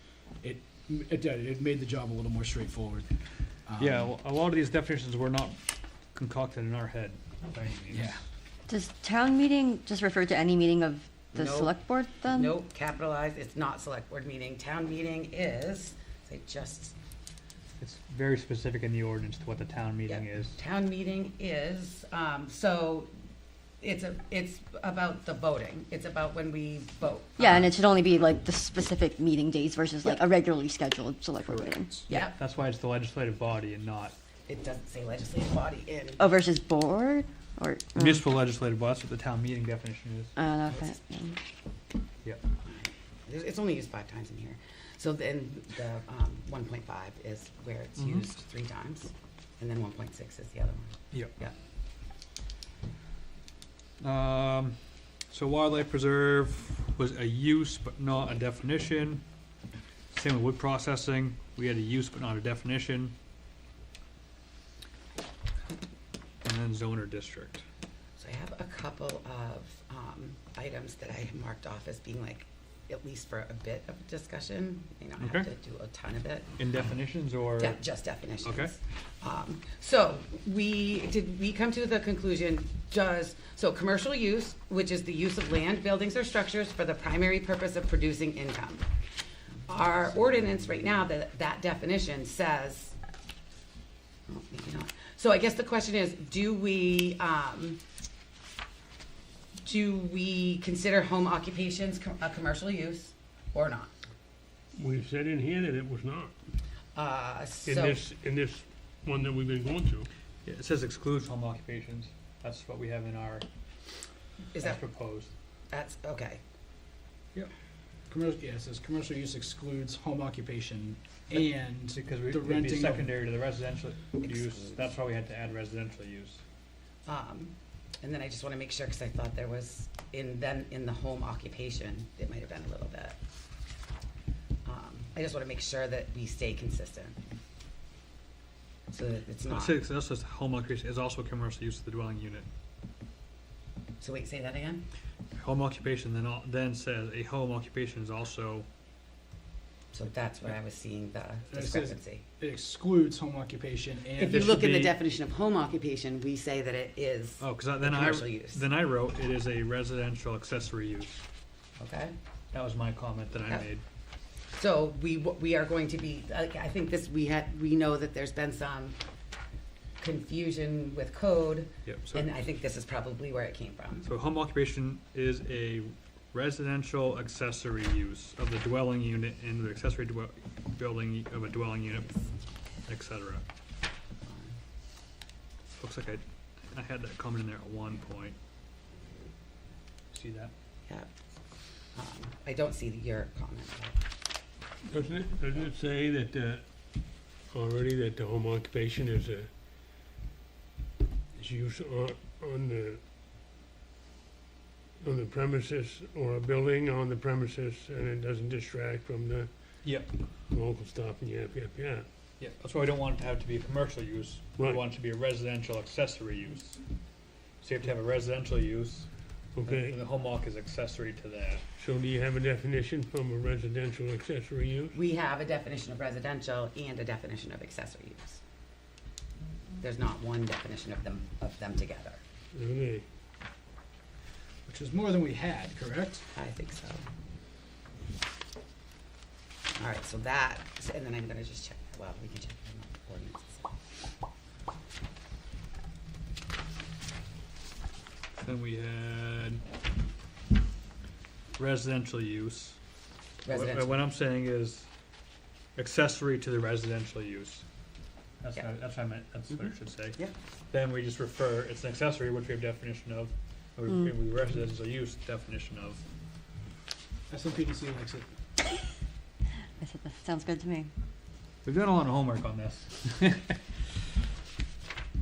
it, it did, it made the job a little more straightforward. Um, Yeah, well, a lot of these definitions were not concocted in our head. by any means. Yeah. Does town meeting just refer to any meeting of the Nope. select board then? Nope, capitalized, it's not select board meeting, town meeting is, say just, It's very specific in the ordinance to what the town meeting Yeah. is. town meeting is, um, so it's a, it's about the voting, it's about when we vote. Um, Yeah, and it should only be like the specific meeting days versus like a regularly scheduled select board meeting. Yeah, That's why it's the legislative body and not it doesn't say legislative body in, Oh, versus board or? oh, municipal legislative body, that's what the town meeting definition is. Uh, okay. mm. Yep. it's it's only used five times in here. So then the, um, one point five is where it's Mm-hmm. Mhm. used three times, and then one point six is the other one. Yep. Yeah. Um, so wildlife preserve was a use but not a definition. Same with wood processing, we had a use but not a definition. And then zoner district. So I have a couple of um, items that I have marked off as being like, at least for a bit of discussion. You don't have Okay. to do a ton of it. In definitions or? Yeah, just definitions. Okay. Um, So we, did we come to the conclusion, does, so commercial use, which is the use of land, buildings, or structures for the primary purpose of producing income. Our ordinance right now, that, that definition says, oh, maybe not. So I guess the question is, do we, um, do we consider home occupations co- a commercial use or not? We've said in here that it was not, Uh, in so, this, in this one that we've been going through. Yeah, It says excludes home occupations, that's what we have in our, is as that, proposed. that's, okay. Commercial, yeah, it says commercial use excludes home occupation and Because we, The it'd be renting of- secondary to the residential use, Excludes. that's why we had to add residential use. Um, and then I just want to make sure, because I thought there was, in then, in the home occupation, it might have been a little bit. Um, I just want to make sure that we stay consistent. So that it's not, Six, that's just home occupation, is also commercial use of the dwelling unit. so wait, say that again? Home occupation then, al- then says a home occupation is also, So that's where I was seeing the it says- discrepancy. it excludes home occupation and. If you there look should in the be- definition of home occupation, we say that it is, oh, cause I- then I, Commercial use. then I wrote, it is a residential accessory use. okay? That was my comment that I Yeah. made. So we, w- we are going to be, I I think this, we had, we know that there's been some confusion with code, Yep, so, and I think this is probably where it came from. so home occupation is a residential accessory use of the dwelling unit and the accessory dwell, building of a dwelling unit, et cetera. Looks like I, I had that comment in there at one point. See that? Yeah. Um, I don't see your comment. Doesn't it, doesn't it say that, uh, already that the home occupation is a, is used on, on the, on the premises or a building on the premises and it doesn't distract from the Yep. local stuff and yap, yap, yap. Yeah, that's why we don't want it to have to be a commercial use. We Right. want it to be a residential accessory use. So you have to have a residential use, and Okay, the home walk is accessory to that. so do you have a definition from a residential accessory use? We have a definition of residential and a definition of accessory use. There's not one definition of them, of them together. Okay, Which is more than we had, correct? I think so. All right, so that, and then I'm gonna just check, well, we can check the ordinances. Then we had residential use. Wha- Residential, What I'm saying is accessory to the residential use. That's Yeah. Mm-hmm. what, that's what I meant, that's what I should say. Yeah. Then we just refer, it's an accessory, which we have definition of, Mm. and we, and we residential use definition of. SMPDC likes it. I said, that sounds good to me. We've done a lot of homework on this.